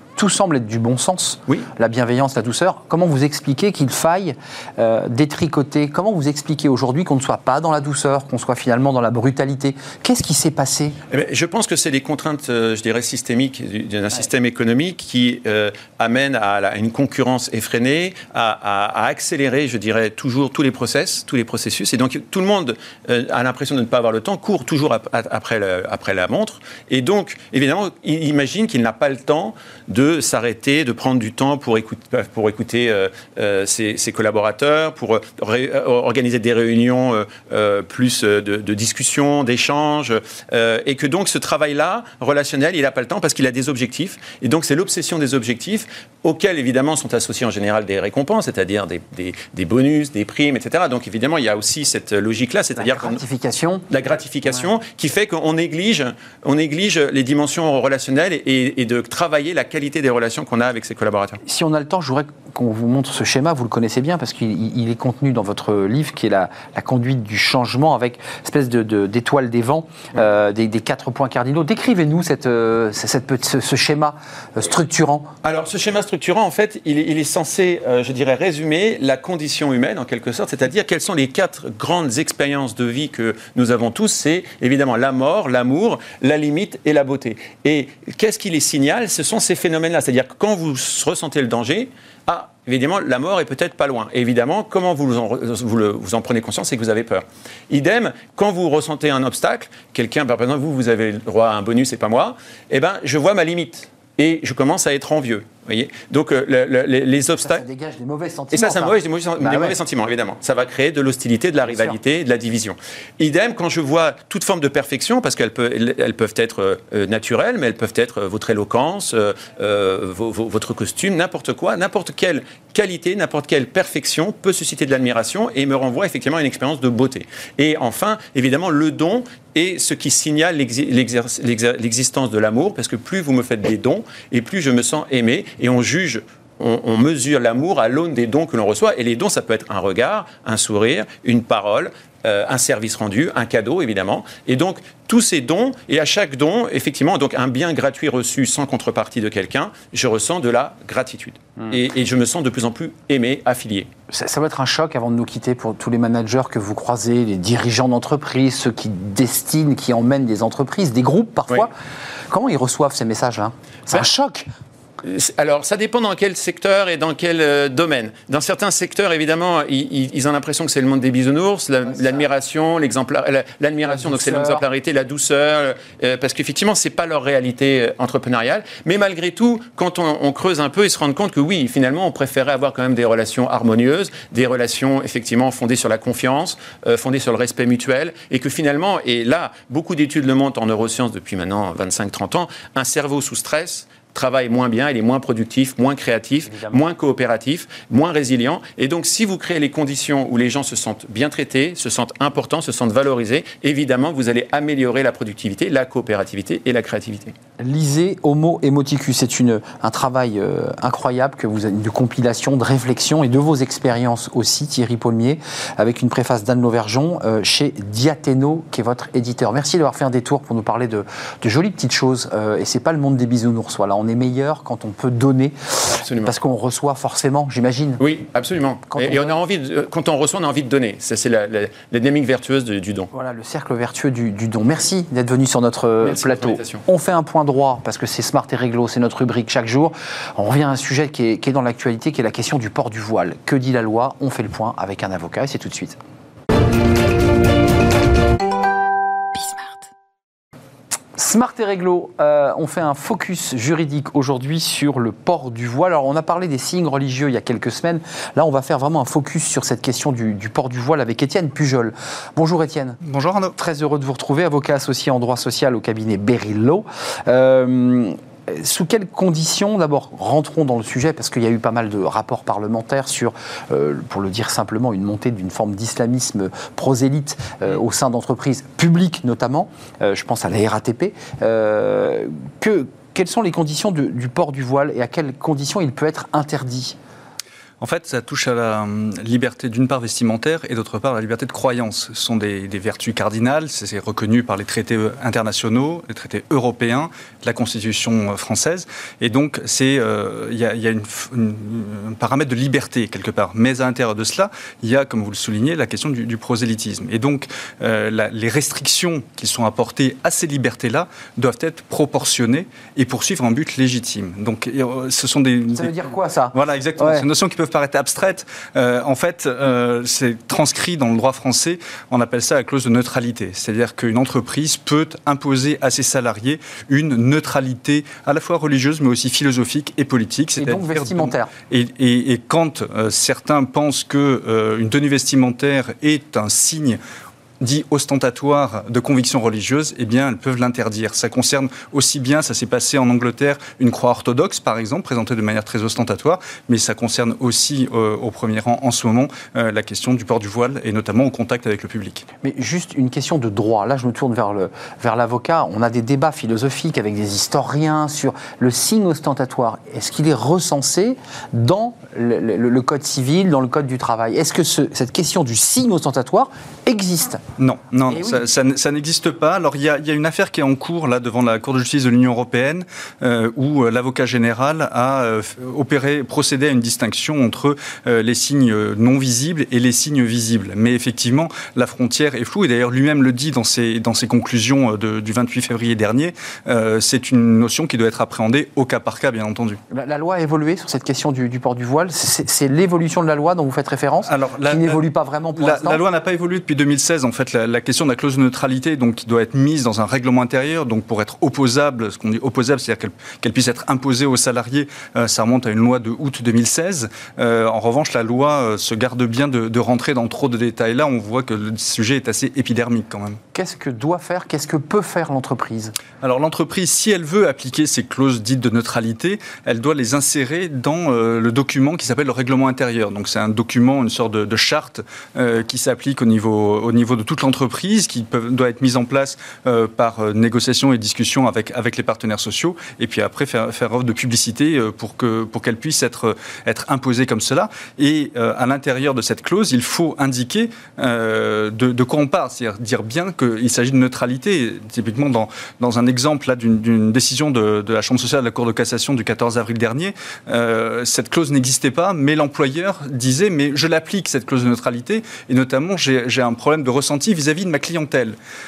tout semble être du bon sens, oui. la bienveillance, la douceur. Comment vous expliquez qu'il faille euh, détricoter? Comment vous expliquez aujourd'hui qu'on ne soit pas dans la douceur, qu'on soit finalement dans la brutalité? Qu'est-ce qui s'est passé? Eh Je pense que c'est les contraintes, euh, je dirais, systémiques d'un système économique qui euh, amènent à, une concurrence effrénée, à, accélérer, je dirais, toujours tous les process, tous les processus. Et donc tout le monde a l'impression de ne pas avoir le temps, court toujours après, après la montre. Et donc, évidemment, il imagine qu'il n'a pas le temps de de s'arrêter, de prendre du temps pour écouter, pour écouter euh, euh, ses, collaborateurs, pour euh, organiser des réunions plus de discussions, d'échanges, et que donc ce travail-là, relationnel, il n'a pas le temps parce qu'il a des objectifs. Et donc c'est l'obsession des objectifs auxquels évidemment sont associés en général des récompenses, c'est-à-dire des, des, bonus, des primes, etc. Donc évidemment il y a aussi cette logique-là, c'est-à-dire la gratification, la gratification qui fait qu'on néglige, on néglige les dimensions relationnelles et, et de travailler la qualité des relations qu'on a avec ses collaborateurs. Si on a le temps, je voudrais qu'on vous montre ce schéma, vous le connaissez bien parce qu'il est contenu dans votre livre qui est la, conduite du changement avec une espèce d'étoile de, des vents, euh, des, quatre points cardinaux. Décrivez-nous cette, euh, cette, ce, schéma euh, structurant. Alors ce schéma structurant, en fait, il est, censé, je dirais, résumer la condition humaine en quelque sorte, c'est-à-dire quelles sont les quatre grandes expériences de vie que nous avons tous. C'est évidemment la mort, l'amour, la limite et la beauté. Et qu'est-ce qui les signale? Ce sont ces phénomènes-là, c'est-à-dire que quand vous ressentez le danger, ah, évidemment, la mort est peut-être pas loin. évidemment, comment vous en, vous, en prenez conscience, c'est que vous avez peur. Idem, quand vous ressentez un obstacle, quelqu'un, par exemple, vous, vous avez le droit à un bonus et pas moi, eh ben, je vois ma limite. Et je commence à être envieux voyez Donc euh, les, obstacles. Ça, dégage des mauvais sentiments. Et ça, ça dégage des, mauvais, sentiments, évidemment. Ça va créer de l'hostilité, de la rivalité, de la division. Idem, quand je vois toute forme de perfection, parce qu'elles peuvent, elles peuvent être euh, naturelles, mais elles peuvent être euh, votre éloquence, votre costume, n'importe quoi, n'importe quelle qualité, n'importe quelle perfection peut susciter de l'admiration et me renvoie effectivement à une expérience de beauté. Et enfin, évidemment, le don est ce qui signale l'existence de l'amour, parce que plus vous me faites des dons, et plus je me sens aimé, et on juge on, mesure l'amour à l'aune des dons que l'on reçoit. Et les dons, ça peut être un regard, un sourire, une parole, euh, un service rendu, un cadeau, évidemment. Et donc, tous ces dons, et à chaque don, effectivement, donc un bien gratuit reçu sans contrepartie de quelqu'un, je ressens de la gratitude. Hmm. Et, je me sens de plus en plus aimé, affilié. Ça, ça, va être un choc avant de nous quitter pour tous les managers que vous croisez, les dirigeants d'entreprise, ceux qui destinent, qui emmènent des entreprises, des groupes parfois. Comment ils reçoivent ces messages-là? C'est un ben, choc alors, ça dépend dans quel secteur et dans quel euh, domaine. Dans certains secteurs, évidemment, ils, ont l'impression que c'est le monde des bisounours, l'admiration, l'admiration, donc c'est l'exemplarité, la douceur, euh, euh, parce qu'effectivement, c'est pas leur réalité entrepreneuriale. Mais malgré tout, quand on, creuse un peu, ils se rendent compte que oui, finalement, on préférait avoir quand même des relations harmonieuses, des relations effectivement fondées sur la confiance, fondées sur le respect mutuel, et que finalement, et là, beaucoup d'études le montrent en neurosciences depuis maintenant 25-30 ans, un cerveau sous stress travaille moins bien, il est moins productif, moins créatif, moins coopératif, moins résilient. Et donc, si vous créez les conditions où les gens se sentent bien traités, se sentent importants, se sentent valorisés, évidemment, vous allez améliorer la productivité, la coopérativité et la créativité. Lisez Homo Emoticus. C'est un travail euh, incroyable que vous avez, de compilation, de réflexion et de vos expériences aussi, Thierry Paulmier, avec une préface d'Anne Lauvergeon euh, chez Diathéno, qui est votre éditeur. Merci d'avoir fait un détour pour nous parler de, jolies petites choses. Euh, et c'est pas le monde des bisounours. Voilà, on est meilleur quand on peut donner. Parce qu'on reçoit forcément, j'imagine. Oui, absolument. et, on, a envie quand on reçoit, on a envie de donner. C'est la, la, dynamique vertueuse du don. Voilà, le cercle vertueux du, don. Merci d'être venu sur notre plateau. On fait un point droit parce que c'est Smart et Réglo, c'est notre rubrique chaque jour. On revient à un sujet qui est, qui est dans l'actualité, qui est la question du port du voile. Que dit la loi? On fait le point avec un avocat et c'est tout de suite. Smart et Réglo, euh, on fait un focus juridique aujourd'hui sur le port du voile. Alors, on a parlé des signes religieux il y a quelques semaines. Là, on va faire vraiment un focus sur cette question du, port du voile avec Étienne Pujol. Bonjour Étienne. Bonjour Arnaud. Très heureux de vous retrouver, avocat associé en droit social au cabinet Berillo. Euh, sous quelles conditions, d'abord, rentrons dans le sujet, parce qu'il y a eu pas mal de rapports parlementaires sur, euh, pour le dire simplement, une montée d'une forme d'islamisme prosélyte euh, au sein d'entreprises publiques notamment, euh, je pense à la RATP. que, quelles sont les conditions du port du voile et à quelles conditions il peut être interdit en fait, ça touche à la hum, liberté d'une part vestimentaire et d'autre part à la liberté de croyance. Ce sont des, vertus cardinales, c'est reconnu par les traités internationaux, les traités européens, la Constitution euh, française. Et donc, euh, il y a, un paramètre de liberté quelque part. Mais à l'intérieur de cela, il y a, comme vous le soulignez, la question du, prosélytisme. Et donc, euh, les restrictions qui sont apportées à ces libertés-là doivent être proportionnées et poursuivre un but légitime. Donc, ce sont des... Ça veut dire quoi ça? Voilà, exactement. C'est une notion qui peut paraît abstraite, euh, en fait, euh, c'est transcrit dans le droit français, on appelle ça la clause de neutralité. C'est-à-dire qu'une entreprise peut imposer à ses salariés une neutralité à la fois religieuse, mais aussi philosophique et politique. Et donc vestimentaire. Et, et, quand euh, certains pensent qu'une tenue vestimentaire est un signe dit ostentatoire de conviction religieuse, eh bien, elles peuvent l'interdire. Ça concerne aussi bien, ça s'est passé en Angleterre, une croix orthodoxe, par exemple, présentée de manière très ostentatoire, mais ça concerne aussi, euh, au premier rang, en ce moment, euh, la question du port du voile, et notamment au contact avec le public. Mais juste une question de droit. Là, je me tourne vers vers l'avocat. On a des débats philosophiques avec des historiens sur le signe ostentatoire. Est-ce qu'il est recensé dans le, code civil, dans le code du travail? Est-ce que cette question du signe ostentatoire existe? Non, non, eh ça, n'existe pas. Alors il y, a, une affaire qui est en cours là devant la Cour de justice de l'Union européenne euh, où euh, l'avocat général a euh, opéré, procédé à une distinction entre les signes non visibles et les signes visibles. Mais effectivement, la frontière est floue et d'ailleurs lui-même le dit dans ses, dans ses conclusions du 28 février dernier. c'est une notion qui doit être appréhendée au cas par cas, bien entendu. La, loi a évolué sur cette question du, port du voile. C'est l'évolution de la loi dont vous faites référence, Alors, qui n'évolue pas vraiment pour l'instant. La loi n'a pas évolué depuis 2016 en fait la, question de la clause de neutralité, donc, qui doit être mise dans un règlement intérieur, donc pour être opposable, ce qu'on dit opposable, c'est-à-dire qu'elle puisse être imposée aux salariés, euh, ça remonte à une loi de août 2016. Euh, en revanche, la loi euh, se garde bien de, de, rentrer dans trop de détails. Là, on voit que le sujet est assez épidermique quand même. Qu'est-ce que doit faire, qu'est-ce que peut faire l'entreprise? Alors l'entreprise, si elle veut appliquer ces clauses dites de neutralité, elle doit les insérer dans le document qui s'appelle le règlement intérieur. Donc c'est un document, une sorte de, de charte qui s'applique au niveau, au niveau de toute l'entreprise, qui doit être mise en place euh, par euh, négociation et discussion avec, les partenaires sociaux, et puis après faire, faire œuvre de publicité euh, pour qu'elle puisse être, imposée comme cela. Et à l'intérieur de cette clause, il faut indiquer de, quoi on parle, c'est-à-dire dire bien qu'il s'agit de neutralité. Typiquement, dans, un exemple d'une décision de, de, la Chambre sociale de la Cour de cassation du 14 avril dernier, cette clause n'existait pas, mais l'employeur disait, mais je l'applique, cette clause de neutralité, et notamment j'ai un problème de ressenti vis-à-vis de ma clientèle.